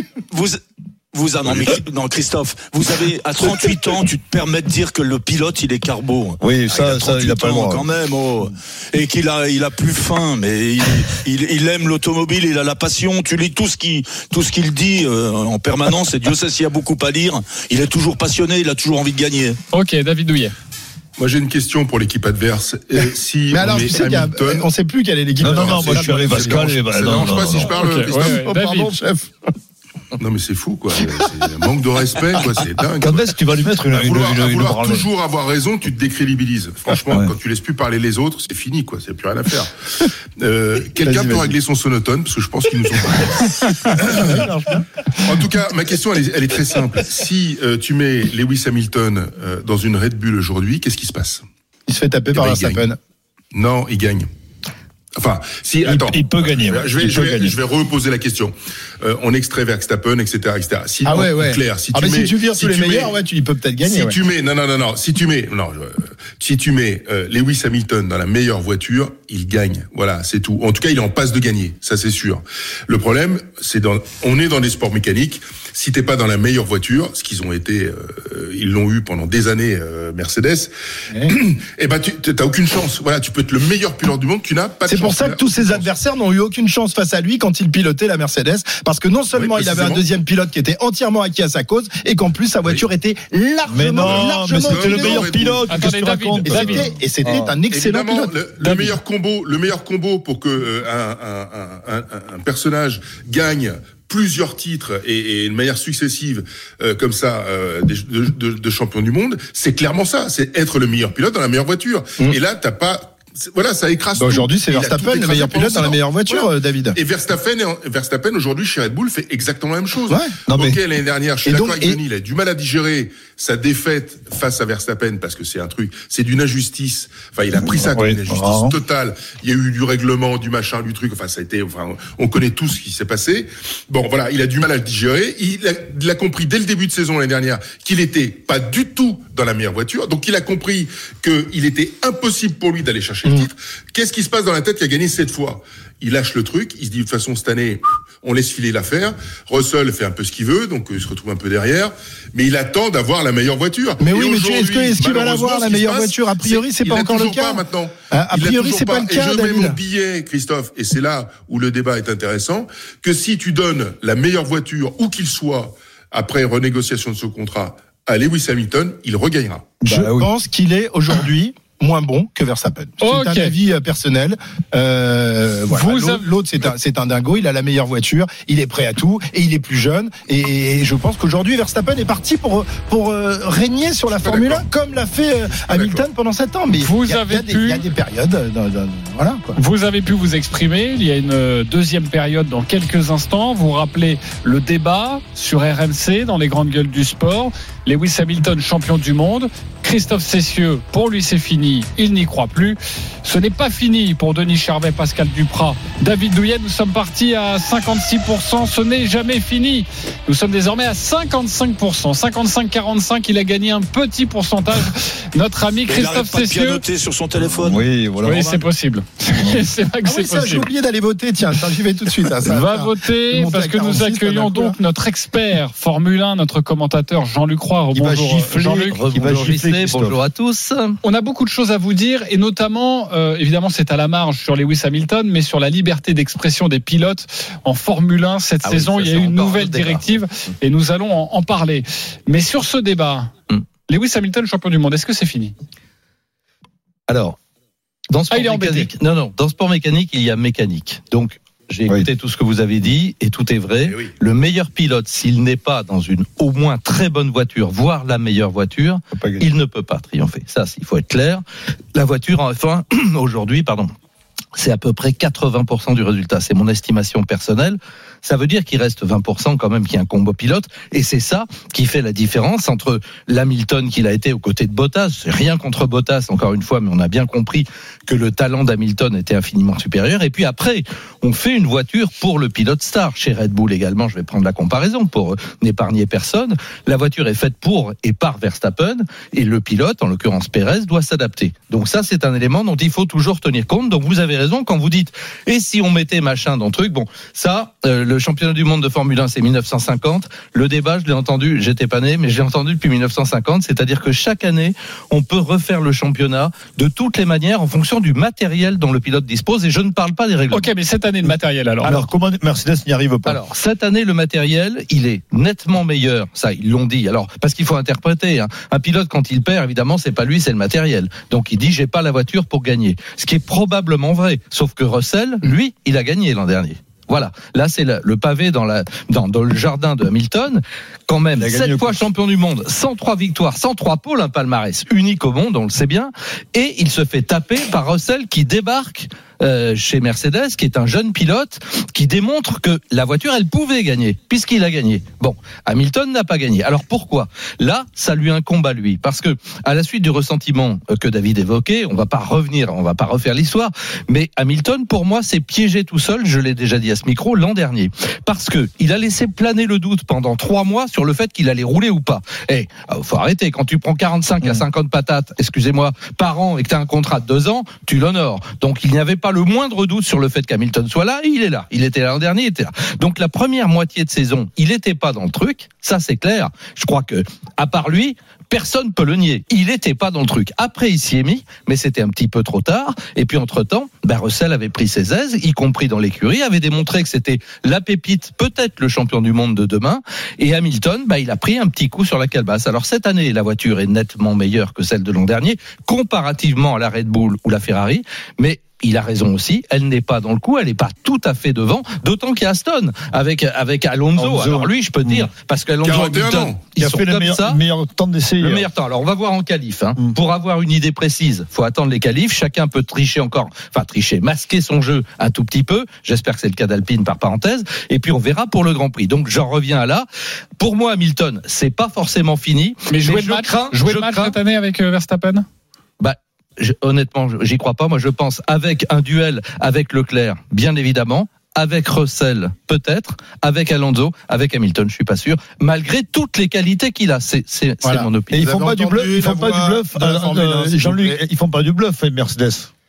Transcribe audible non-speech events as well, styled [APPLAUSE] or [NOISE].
Christophe. Vous, ah non, mais, non, Christophe, vous avez, à [LAUGHS] 38 ans, tu te permets de dire que le pilote, il est carbo. Oui, Ah, ça, il a ça, il a 38 pas le droit. quand même, oh. Et qu'il a, il a plus faim, mais il, il, il aime l'automobile, il a la passion. Tu lis tout ce qui, tout ce qu'il dit euh, en permanence. Et Dieu sait s'il y a beaucoup à lire. Il est toujours passionné, il a toujours envie de gagner. Ok, David Douillet. Moi, j'ai une question pour l'équipe adverse. Et si [LAUGHS] Mais alors, tu sais qu'il y a- on sait plus quelle est l'équipe. Non, non, non, moi, je suis allé Pascal. ça non, dérange non, pas non, si je non. parle, ouais. Oh, pardon, chef. Non, mais c'est fou, quoi. C'est un manque de respect, quoi. C'est dingue. Quand est-ce que tu vas lui mettre une, À vouloir, une, à vouloir toujours avoir raison, tu te décrédibilises. Franchement, Ouais. quand tu laisses plus parler les autres, c'est fini, quoi. C'est plus rien à faire. [LAUGHS] Euh, Quelqu'un peut régler son sonotone, parce que je pense qu'ils nous ont pas. [LAUGHS] En tout cas, ma question, elle est, elle est très simple. Si euh, tu mets Lewis Hamilton euh, dans une Red Bull aujourd'hui, qu'est-ce qui se passe? Il se fait taper par ben, il Verstappen. Non, il gagne. Enfin, si, attends. il peut gagner, ouais. Je vais, je vais, gagner. je vais reposer la question. Euh, on extrait Verstappen, etc., etc. Si, Ah ouais, ouais. clair, si ah tu mais mets, si tu vires si tous les tu mets- meilleurs, ouais, tu, il peut peut-être gagner. si ouais. tu mets, non, non, non, non, si tu mets, non, je- si tu mets euh, Lewis Hamilton dans la meilleure voiture, il gagne. Voilà, c'est tout. En tout cas, il est en passe de gagner, ça c'est sûr. Le problème, c'est dans, on est dans des sports mécaniques. Si t'es pas dans la meilleure voiture, ce qu'ils ont été, euh, ils l'ont eu pendant des années, euh, Mercedes, [CLEARS THROAT] eh ben tu t'as aucune chance. Voilà, tu peux être le meilleur pilote du monde, tu n'as pas de C'est chance. pour ça que tous ses adversaires n'ont eu aucune chance face à lui quand il pilotait la Mercedes, parce que non seulement Oui, il avait un deuxième pilote qui était entièrement acquis à sa cause, et qu'en plus sa voiture était largement, Mais non, mais largement c'était le meilleur pilote. Attendez, Qu'est-ce que tu David, David. c'était, et c'était Ah. un excellent Évidemment, pilote. le, le meilleur combo, le meilleur combo pour que euh, un, un- un- un- un personnage gagne plusieurs titres et, et une manière successive euh, comme ça euh, de, de- de champion du monde, c'est clairement ça, c'est être le meilleur pilote dans la meilleure voiture. Et là, t'as pas voilà, ça écrase. Bah, aujourd'hui, c'est Verstappen, le meilleur pilote dans la meilleure voiture, Voilà. euh, David. Et Verstappen, Verstappen aujourd'hui chez Red Bull fait exactement la même chose. Ouais. Non, mais- ok, l'année dernière, je suis d'accord avec et- il a du mal à digérer sa défaite face à Verstappen parce que c'est un truc, c'est d'une injustice. Enfin, il a pris ça comme une injustice totale. Il y a eu du règlement, du machin, du truc. Enfin, ça a été, enfin, on connaît tout ce qui s'est passé. Bon, voilà, il a du mal à le digérer. Il a, il a compris dès le début de saison l'année dernière qu'il était pas du tout dans la meilleure voiture. Donc, il a compris qu'il était impossible pour lui d'aller chercher le titre. Qu'est-ce qui se passe dans la tête qui a gagné sept fois? Il lâche le truc, il se dit de toute façon cette année, on laisse filer l'affaire. Russell fait un peu ce qu'il veut, donc euh, il se retrouve un peu derrière, mais il attend d'avoir la meilleure voiture. Mais oui, mais tu- est-ce que- aujourd'hui, est-ce qu'il va l'avoir, la meilleure passe, voiture A priori, c'est pas encore le cas. pas maintenant. A- a Il l'a priori, toujours c'est pas le cas, Et je mets mon billet, Christophe, et c'est là où le débat est intéressant, que si tu donnes la meilleure voiture, où qu'il soit, après renégociation de ce contrat, à Lewis Hamilton, il regagnera. Je Bah oui. pense qu'il est aujourd'hui moins bon que Verstappen. C'est Ok. un avis euh, personnel. Euh, voilà. L'autre- avez- c'est un, c'est un dingo. Il a la meilleure voiture. Il est prêt à tout et il est plus jeune. Et, et je pense qu'aujourd'hui, Verstappen est parti pour pour euh, régner sur la Formule 1 d'accord. comme l'a fait euh, Hamilton pendant sept ans. Mais Vous il y a, avez y a des- pu- il y a des périodes. euh, dans- dans- voilà. Quoi. Vous avez pu vous exprimer. Il y a une deuxième période dans quelques instants. Vous rappelez le débat sur RMC dans les grandes gueules du sport. Lewis Hamilton, champion du monde. Christophe Cessieux, pour lui c'est fini. Il n'y croit plus. Ce n'est pas fini pour Denis Charvet, Pascal Duprat, David Douillet. Nous sommes partis à 56%. Ce n'est jamais fini. Nous sommes désormais à 55%. 55-45. Il a gagné un petit pourcentage. Notre ami Il Christophe n'arrête pas Cessieux. pianoter sur son téléphone. Oui, voilà. Oui, c'est possible. [LAUGHS] c'est vrai que Ah oui, c'est ça, j'ai oublié d'aller voter. Tiens, ça, j'y vais tout de suite. hein, ça Va voter parce que nous 46, accueillons donc notre expert Formule 1, notre commentateur Jean-Luc Roy. Qui va Bonjour gifler, Jean-Luc. Bonjour Christophe. à tous. On a beaucoup de choses à vous dire et notamment, euh, évidemment, c'est à la marge sur Lewis Hamilton, mais sur la liberté d'expression des pilotes en Formule 1 cette Ah saison. il y a eu une nouvelle débat. directive et nous allons en, en parler. Mais sur ce débat, Hmm. Lewis Hamilton champion du monde, est-ce que c'est fini? Alors, dans sport Ah, embêté. mécanique, non, non, dans sport mécanique, il y a mécanique. Donc, j'ai Oui. écouté tout ce que vous avez dit et tout est vrai. Eh oui. Le meilleur pilote, s'il n'est pas dans une au moins très bonne voiture, voire la meilleure voiture, il ne peut pas triompher. Ça, il faut être clair. La voiture en F1 [CLEARS THROAT] aujourd'hui, pardon, c'est à peu près 80% du résultat. C'est mon estimation personnelle. Ça veut dire qu'il reste 20% quand même qui est un combo pilote. Et c'est ça qui fait la différence entre l'Hamilton qu'il a été aux côtés de Bottas. Rien contre Bottas, encore une fois, mais on a bien compris que le talent d'Hamilton était infiniment supérieur. Et puis après, on fait une voiture pour le pilote star. Chez Red Bull également, je vais prendre la comparaison pour n'épargner personne. La voiture est faite pour et par Verstappen. Et le pilote, en l'occurrence Pérez, doit s'adapter. Donc ça, c'est un élément dont il faut toujours tenir compte. Donc vous avez raison quand vous dites, et si on mettait machin dans le truc, bon, ça, euh, le championnat du monde de Formule 1, c'est 1950. Le débat, je l'ai entendu, j'étais pas né, mais j'ai entendu depuis 1950. C'est-à-dire que chaque année, on peut refaire le championnat de toutes les manières en fonction du matériel dont le pilote dispose. Et je ne parle pas des règlements. Ok, mais cette année de matériel alors. Alors, comment Mercedes n'y arrive pas? Alors, cette année, le matériel, il est nettement meilleur. Ça, ils l'ont dit. Alors, parce qu'il faut interpréter. hein. Un pilote, quand il perd, évidemment, c'est pas lui, c'est le matériel. Donc, il dit, j'ai pas la voiture pour gagner. Ce qui est probablement vrai. Sauf que Russell, lui, il a gagné l'an dernier. Voilà. Là, c'est le, le pavé dans, la, dans, dans le jardin de Hamilton. Quand même, sept fois champion du monde, 103 victoires, 103 pôles, un palmarès unique au monde, on le sait bien. Et il se fait taper par Russell qui débarque euh, chez Mercedes, qui est un jeune pilote, qui démontre que la voiture, elle pouvait gagner, puisqu'il a gagné. Bon, Hamilton n'a pas gagné. Alors pourquoi? Là, ça lui incombe à lui, parce que à la suite du ressentiment euh, que David évoquait, on va pas revenir, on va pas refaire l'histoire, mais Hamilton, pour moi, s'est piégé tout seul. Je l'ai déjà dit à ce micro l'an dernier, parce que il a laissé planer le doute pendant trois mois sur le fait qu'il allait rouler ou pas. Eh, euh, faut arrêter. Quand tu prends 45 à 50 patates, excusez-moi, par an et que tu as un contrat de deux ans, tu l'honores. Donc il n'y avait pas le moindre doute sur le fait qu'Hamilton soit là. Il est là. Il était là l'an dernier. Il était là. Donc la première moitié de saison, il n'était pas dans le truc. Ça c'est clair. Je crois que à part lui. Personne peut le nier. Il n'était pas dans le truc. Après, il s'y est mis, mais c'était un petit peu trop tard. Et puis, entre-temps, ben, Russell avait pris ses aises, y compris dans l'écurie, avait démontré que c'était la pépite, peut-être le champion du monde de demain. Et Hamilton, ben, il a pris un petit coup sur la calebasse. Alors, cette année, la voiture est nettement meilleure que celle de l'an dernier, comparativement à la Red Bull ou la Ferrari. Mais il a raison aussi, elle n'est pas dans le coup, elle n'est pas tout à fait devant, d'autant qu'il y a Aston avec, avec Alonso. Alonso. Alors lui, je peux dire, parce qu'Alonso 41 Hamilton, ans. ils Il a fait le meilleur, ça. meilleur temps d'essai. Le hier. meilleur temps. Alors, on va voir en qualif. Hein. Mm. Pour avoir une idée précise, faut attendre les qualifs. Chacun peut tricher encore, enfin tricher, masquer son jeu un tout petit peu. J'espère que c'est le cas d'Alpine par parenthèse. Et puis on verra pour le Grand Prix. Donc j'en reviens à là. Pour moi, Hamilton, c'est pas forcément fini. Mais jouer je le match, crains- jouer je le match crains- cette année avec euh, Verstappen? Bah, je- honnêtement, je- j'y crois pas. Moi, je pense avec un duel avec Leclerc, bien évidemment. Avec Russell, peut-être. Avec Alonso, avec Hamilton, je suis pas sûr. Malgré toutes les qualités qu'il a, c'est c'est- c'est Voilà. mon Et opinion. ils Vous font pas du bluff. Ils font pas du bluff. de la euh, Formule euh, 1, s'il vous Jean-Luc, ils font pas du bluff, Mercedes.